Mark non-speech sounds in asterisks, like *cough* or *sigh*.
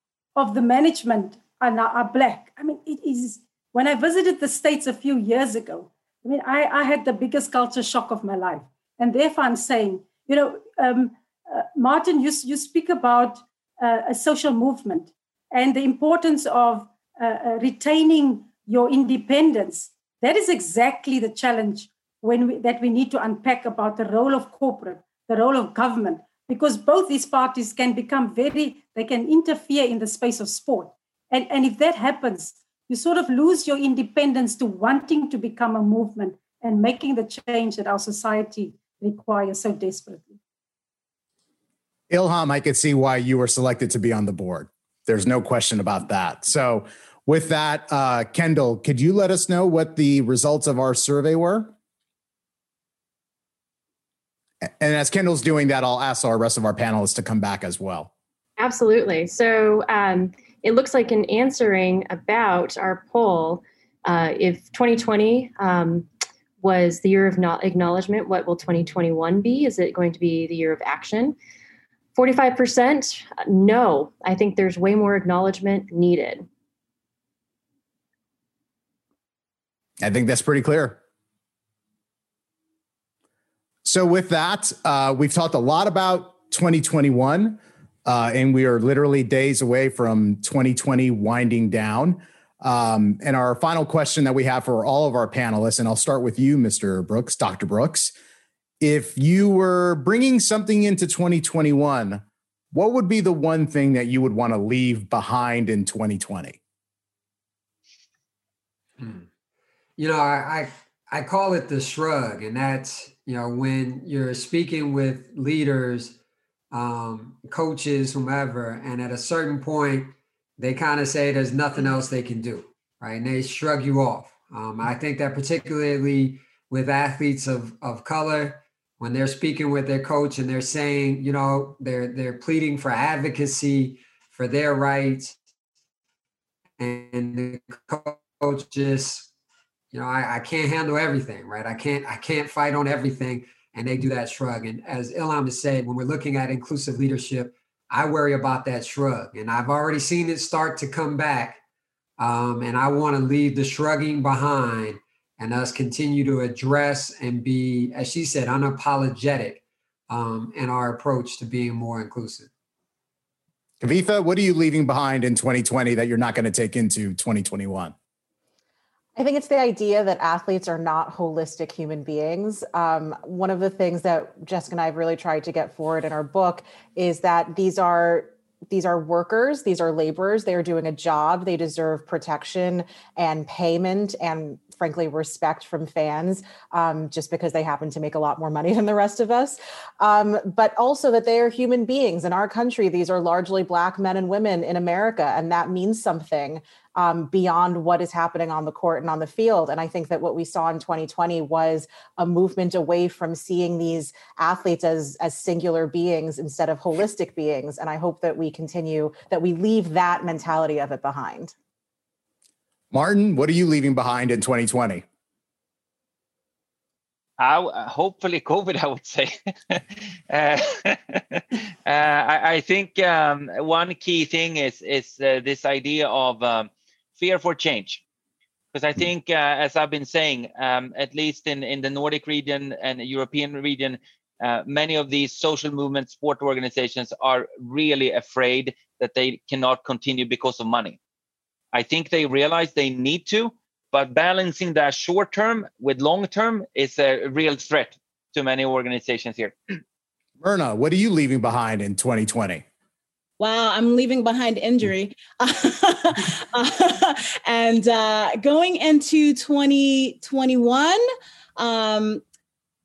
of the management are now are Black. I mean, it is, when I visited the States a few years ago, I mean, I, I had the biggest culture shock of my life. And therefore, I'm saying, you know, um, uh, Martin, you, you speak about uh, a social movement and the importance of uh, uh, retaining your independence. That is exactly the challenge when we, that we need to unpack about the role of corporate, the role of government, because both these parties can become very, they can interfere in the space of sport. And, and if that happens, you sort of lose your independence to wanting to become a movement and making the change that our society requires so desperately. Ilham, I could see why you were selected to be on the board. There's no question about that. So, with that, uh, Kendall, could you let us know what the results of our survey were? And as Kendall's doing that, I'll ask our rest of our panelists to come back as well. Absolutely. So um, it looks like in answering about our poll, uh, if 2020 um, was the year of not acknowledgement, what will 2021 be? Is it going to be the year of action? 45% no. I think there's way more acknowledgement needed. I think that's pretty clear. So, with that, uh, we've talked a lot about 2021, uh, and we are literally days away from 2020 winding down. Um, and our final question that we have for all of our panelists, and I'll start with you, Mr. Brooks, Dr. Brooks. If you were bringing something into 2021, what would be the one thing that you would want to leave behind in 2020? Hmm. You know, I, I I call it the shrug, and that's you know when you're speaking with leaders, um, coaches, whomever, and at a certain point they kind of say there's nothing else they can do, right? And they shrug you off. Um, I think that particularly with athletes of of color, when they're speaking with their coach and they're saying, you know, they're they're pleading for advocacy for their rights, and the coach just, you know, I, I can't handle everything, right? I can't I can't fight on everything, and they do that shrug. And as Ilham has said, when we're looking at inclusive leadership, I worry about that shrug, and I've already seen it start to come back. Um, and I want to leave the shrugging behind and us continue to address and be, as she said, unapologetic um, in our approach to being more inclusive. Kavitha, what are you leaving behind in 2020 that you're not going to take into 2021? I think it's the idea that athletes are not holistic human beings. Um, one of the things that Jessica and I have really tried to get forward in our book is that these are these are workers, these are laborers, they are doing a job, they deserve protection and payment and frankly respect from fans um, just because they happen to make a lot more money *laughs* than the rest of us um, but also that they are human beings in our country these are largely black men and women in america and that means something um, beyond what is happening on the court and on the field. And I think that what we saw in 2020 was a movement away from seeing these athletes as as singular beings instead of holistic beings. And I hope that we continue that we leave that mentality of it behind. Martin, what are you leaving behind in 2020? Uh, hopefully COVID, I would say. *laughs* uh, *laughs* uh, I, I, think um, one key thing is is uh, this idea of um, fear for change, because I hmm. think, uh, as I've been saying, um, at least in in the Nordic region and European region, uh, many of these social movement sport organizations are really afraid that they cannot continue because of money I think they realize they need to, but balancing that short term with long term is a real threat to many organizations here. *clears throat* Mirna, what are you leaving behind in 2020? Wow, I'm leaving behind injury. *laughs* *laughs* and uh, going into 2021, um,